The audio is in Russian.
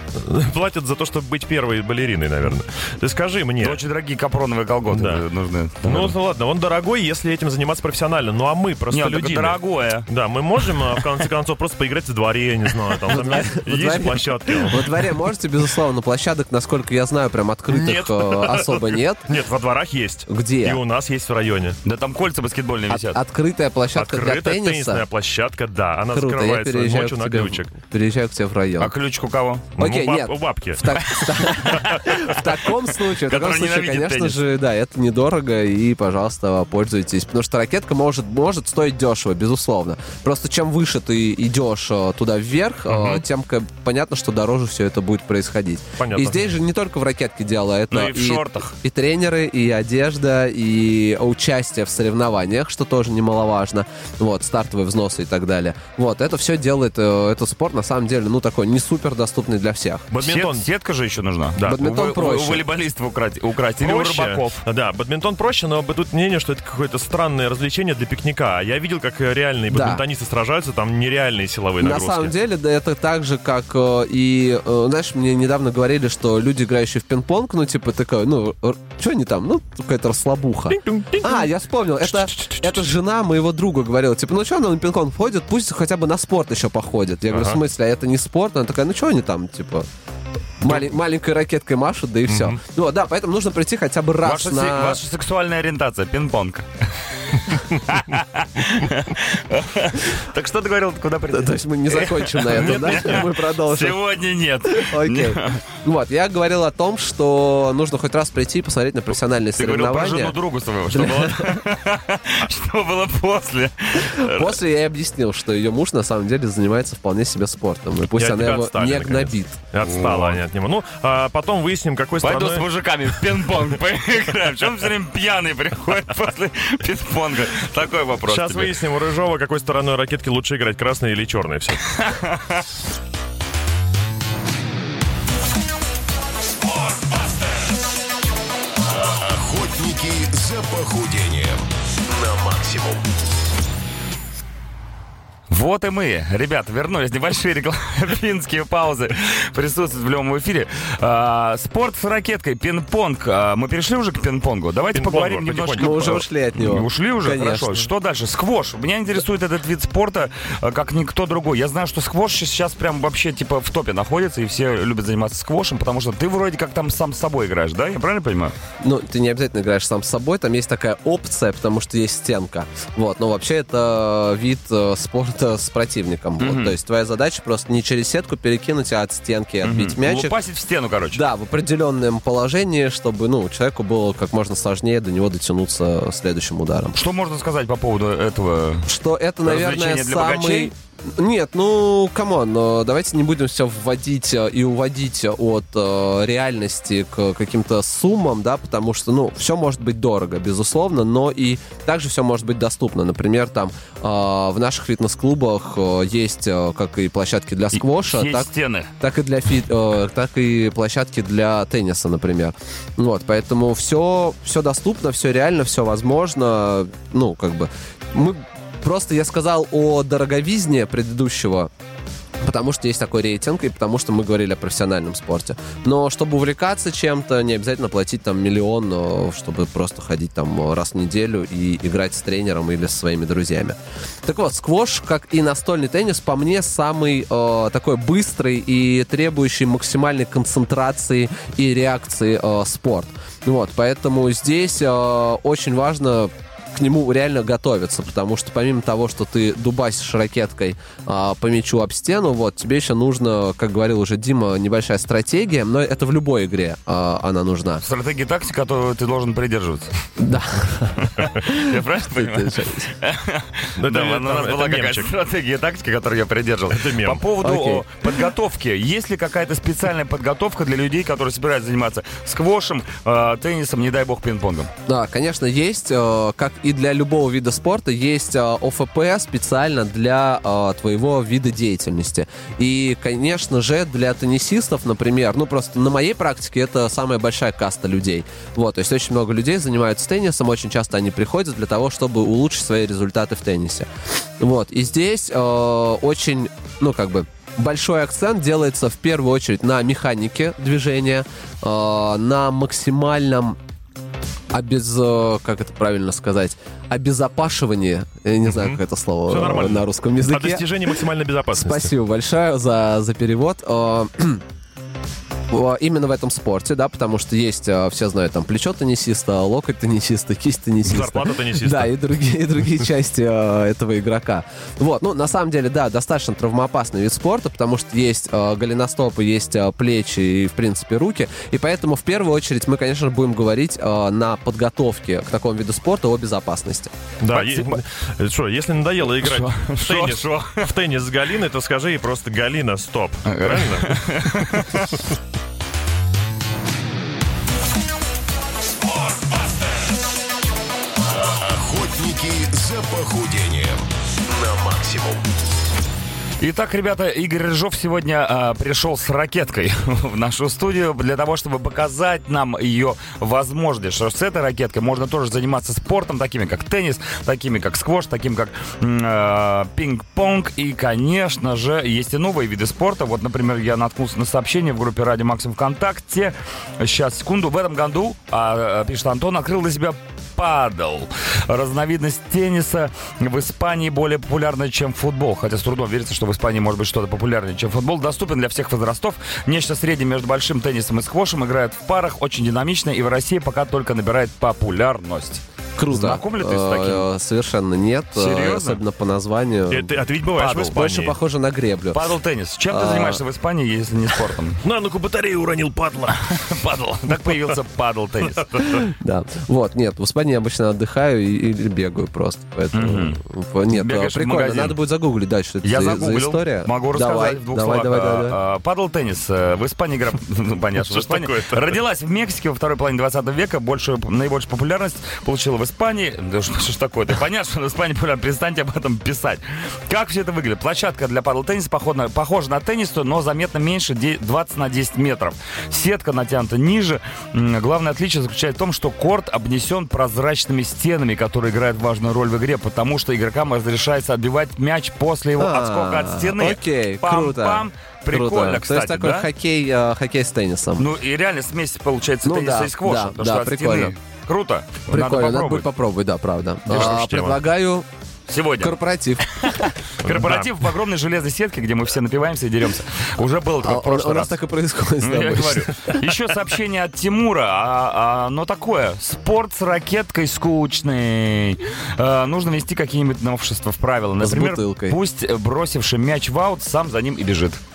Платят за то, чтобы быть первой балериной, наверное. Ты скажи мне. Очень дорогие капроновые колготы Да. э, нужны. Ну, наверное. ну ладно, он дорогой, если этим заниматься профессионально. Ну а мы, просто Нет, только люди. дорогое. Да, мы можем, э, в конце концов, просто поиграть в дворе, я не знаю, там, там есть- Во есть дворе- площадки. Во дворе можете, безусловно, площадок, насколько я знаю, прям Нет. открытых э, особо нет. Нет, во дворах есть. Где? И у нас есть в районе. Да там кольца баскетбольные От- висят. открытая площадка Открытая для теннисная тенниса. площадка, да. Она Круто, я закрывается переезжаю ночью к на тебе, ключик. в- переезжаю к тебе в район. А ключик у кого? Ну, Окей, у баб- нет. У бабки. В, так- в та- в таком случае, в таком Который случае, ненавидит конечно теннис. же, да, это недорого, и, пожалуйста, пользуйтесь. Потому что ракетка может, может стоить дешево, безусловно. Просто чем выше ты идешь э, туда вверх, э, тем ка- понятно, что дороже все это будет происходить. Понятно. И здесь же не только в ракетке дело, это Ну и в шортах. И тренеры, и одежда, и участие в соревнованиях, что тоже немаловажно. Вот, стартовые взносы и так далее. Вот, это все делает, э, этот спорт, на самом деле, ну, такой не супер доступный для всех. Бадминтон. Сет- сетка же еще нужна. Да. Бадминтон у, проще. У, волейболистов украсть, украсть или у проще. рыбаков. Да, бадминтон проще, но тут мнение, что это какое-то странное развлечение для пикника. Я видел, как э, реальные Да. бадминтонисты сражаются, там нереальные силовые На нагрузки. самом деле, да, это так же, как э, и, э, знаешь, мне недавно говорили, что люди, играющие в пинг-понг, ну, типа, такое, ну, что они там, ну, какая-то расслабуха. Тинь-тунь, тинь-тунь. А, я вспомнил, это, это жена моего друга говорила, типа, ну, что она на пинг-понг ходит, пусть хотя бы на спорт еще походит. Я говорю, в Ага. смысле, а это не спорт? Она такая, ну, что они там, типа, мали- маленькой ракеткой машут, да и все. Ну, да, поэтому нужно прийти хотя бы раз Ваша, се- на... ваша сексуальная ориентация, пинг-понг. Так что ты говорил, куда Да, То прийти? есть мы не закончим на этом, да? Мы продолжим. Сегодня нет. Окей. Вот, я говорил о том, что нужно хоть раз прийти и посмотреть на профессиональные Ты говорил про жену соревнования. друга своего. Что было, что было после? После я и объяснил, что ее муж на самом деле занимается вполне себе спортом. И пусть Я она тебя его отстали, не наконец. гнобит. Отстала они от него. Ну, а потом выясним, какой Пойду с страной... мужиками в пинг-понг поиграем. Чем все время пьяный приходит после пинг-понга? Такой вопрос Сейчас тебе. выясним у Рыжова, какой стороной ракетки лучше играть, красной или черной. Все. Охотники за похудением на максимум. Вот и мы, ребят, вернулись. Небольшие рекламинские паузы присутствуют в любом эфире. А, спорт с ракеткой, пинг-понг. А, мы перешли уже к пинг-понгу. Давайте Пинг-понгу, поговорим немножко. потихоньку. Мы уже ушли от него. Ушли уже? Конечно. Хорошо. Что дальше? Сквош. Меня интересует этот вид спорта, а, как никто другой. Я знаю, что сквош сейчас прям вообще типа в топе находится, и все любят заниматься сквошем, потому что ты вроде как там сам с собой играешь, да? Я правильно понимаю? Ну, ты не обязательно играешь сам с собой, там есть такая опция, потому что есть стенка. Вот, но вообще это вид э, спорта с противником. Вот, то есть твоя задача просто не через сетку перекинуть, а от стенки отбить мячик. Лупасить в стену, короче. Да, в определенном положении, чтобы, ну, человеку было как можно сложнее до него дотянуться следующим ударом. Что можно сказать по поводу этого? Что это, наверное, Развлечение для богачей? самый... Нет, ну, камон, э, давайте не будем все вводить э, и уводить от э, реальности к каким-то суммам, да, потому что, ну, все может быть дорого, безусловно, но и также все может быть доступно. Например, там э, в наших фитнес-клубах э, есть, э, как и площадки для сквоша, Есть так стены. так и для фит, э, так и площадки для тенниса, например. Вот, поэтому все, все доступно, все реально, все возможно. Ну, как бы мы просто я сказал о дороговизне предыдущего. Потому что есть такой рейтинг, и потому что мы говорили о профессиональном спорте. Но чтобы увлекаться чем-то, не обязательно платить там миллион, э, чтобы просто ходить там э, раз в неделю и играть с тренером или со своими друзьями. Так вот, сквош, как и настольный теннис, по мне самый э, такой быстрый и требующий максимальной концентрации и реакции э, спорт. Вот, поэтому здесь э, очень важно к нему реально готовятся, потому что помимо того, что ты дубасишь ракеткой а, по мячу об стену, вот, тебе еще нужно, как говорил уже Дима, небольшая стратегия, но это в любой игре а, она нужна. Стратегия тактики, которую ты должен придерживаться. Да. Я правильно понимаю? Ну, это- Да, это- у нас это была какая-то мемчик. стратегия, тактика, которую я придерживал. Это мем. По поводу Окей. о, подготовки. Есть ли какая-то специальная подготовка для людей, которые собираются заниматься сквошем, э, теннисом, не дай бог, пинг-понгом? Да, конечно, есть, э, как и для любого вида спорта, есть э, ОФП специально для э, твоего вида деятельности. И, конечно же, для теннисистов, например, ну просто на моей практике это самая большая каста людей. Вот, то есть очень много людей занимаются теннисом, очень часто они приходят для того, чтобы улучшить свои результаты в теннисе. Вот, и здесь э, очень, ну как бы, большой акцент делается в первую очередь на механике движения, э, на максимальном обез... э, как это правильно сказать, обезопашивание, я не знаю, как это слово Всё э, нормально. А, на русском О языке. достижении максимальной безопасности. Спасибо большое за, за перевод. Э, э, Именно в этом спорте, да, потому что есть, э, все знают, там, плечо теннисиста, локоть теннисиста, кисть теннисиста. Зарплата теннисиста. Да, и другие, и другие части э, этого игрока. Вот, ну, на самом деле, да, достаточно травмоопасный вид спорта, потому что есть э, голеностопы, есть э, плечи и, в принципе, руки. И поэтому, в первую очередь, мы, конечно, же, будем говорить э, на подготовке к такому виду спорта о безопасности. Да, е- Спасибо. э, Что, если надоело играть Шо? в Шо? теннис, Шо? в теннис с Галиной, то скажи ей просто Галина, стоп. Правильно? Охотники за похудением на максимум. Итак, ребята, Игорь Рыжов сегодня а, пришел с ракеткой в нашу студию для того, чтобы показать нам ее возможность, что с этой ракеткой можно тоже заниматься спортом, такими как теннис, такими как сквош, таким как м, э, пинг-понг. И, конечно же, есть и новые виды спорта. Вот, например, я наткнулся на сообщение в группе Радио Максим ВКонтакте. Сейчас, секунду. В этом году, а, э, пишет Антон, открыл для себя падал. Разновидность тенниса в Испании более популярна, чем футбол. Хотя с трудом верится, что в Испании может быть что-то популярнее, чем футбол. Доступен для всех возрастов. Нечто среднее между большим теннисом и сквошем. Играют в парах, очень динамично и в России пока только набирает популярность. Круто. Знаком ли ты с таким? Э, Совершенно нет. э, Серьезно? Особенно по названию. Э, ты- А ты ведь бываешь в Падал. Больше Испании. похоже на греблю. Падал теннис. Чем ты А. занимаешься в Испании, если не спортом? На ну-ка батарею уронил, падла. Падал. Так появился падал теннис. Да. Вот, нет, в Испании обычно отдыхаю и- или бегаю просто. Поэтому э, нет, Бегаешь в э, прикольно. магазин. Надо будет загуглить дальше, что это Я за, за загуглил. история. Могу рассказать давай, в двух давай, словах. давай, давай, давай. А, а, Падал теннис. э, В Испании игра, ну, понятно, Что ж в Испании. такое-то? Родилась в Мексике во второй половине 20 века. Большую, наибольшую популярность получила в Испании. Да что, что ж такое-то? Понятно, что в Испании популярно. Перестаньте об этом писать. Как все это выглядит? Площадка для падал тенниса походна- похожа на теннис, но заметно меньше де- 20 на 10 метров. Сетка натянута ниже. М, Главное отличие заключается в том, что корт обнесен прозрачными стенами, которые играют важную роль в игре, потому что игрокам разрешается отбивать мяч после его А, отскока от стены. Окей, Пам-пам. круто. Прикольно, Круто. То кстати, есть такой да? хоккей, э, хоккей с теннисом. Ну и реально смесь получается Ну тенниса да, и сквоша. да, потому да, что от прикольно. стены. Круто. Прикольно, Надо надо будет попробовать. попробовать, да, правда. Да, А, что ж, тема. предлагаю Сегодня. корпоратив. Корпоратив в огромной железной сетке, где мы все напиваемся и деремся. Уже было А, такое в У у прошлый нас раз. так и происходит. Ну, я обычно. говорю. Еще сообщение от Тимура, а, а, но такое. Спорт с ракеткой скучный. Э, нужно внести какие-нибудь новшества в правила. Например, бутылкой. пусть э, бросивший мяч в аут сам за ним и бежит.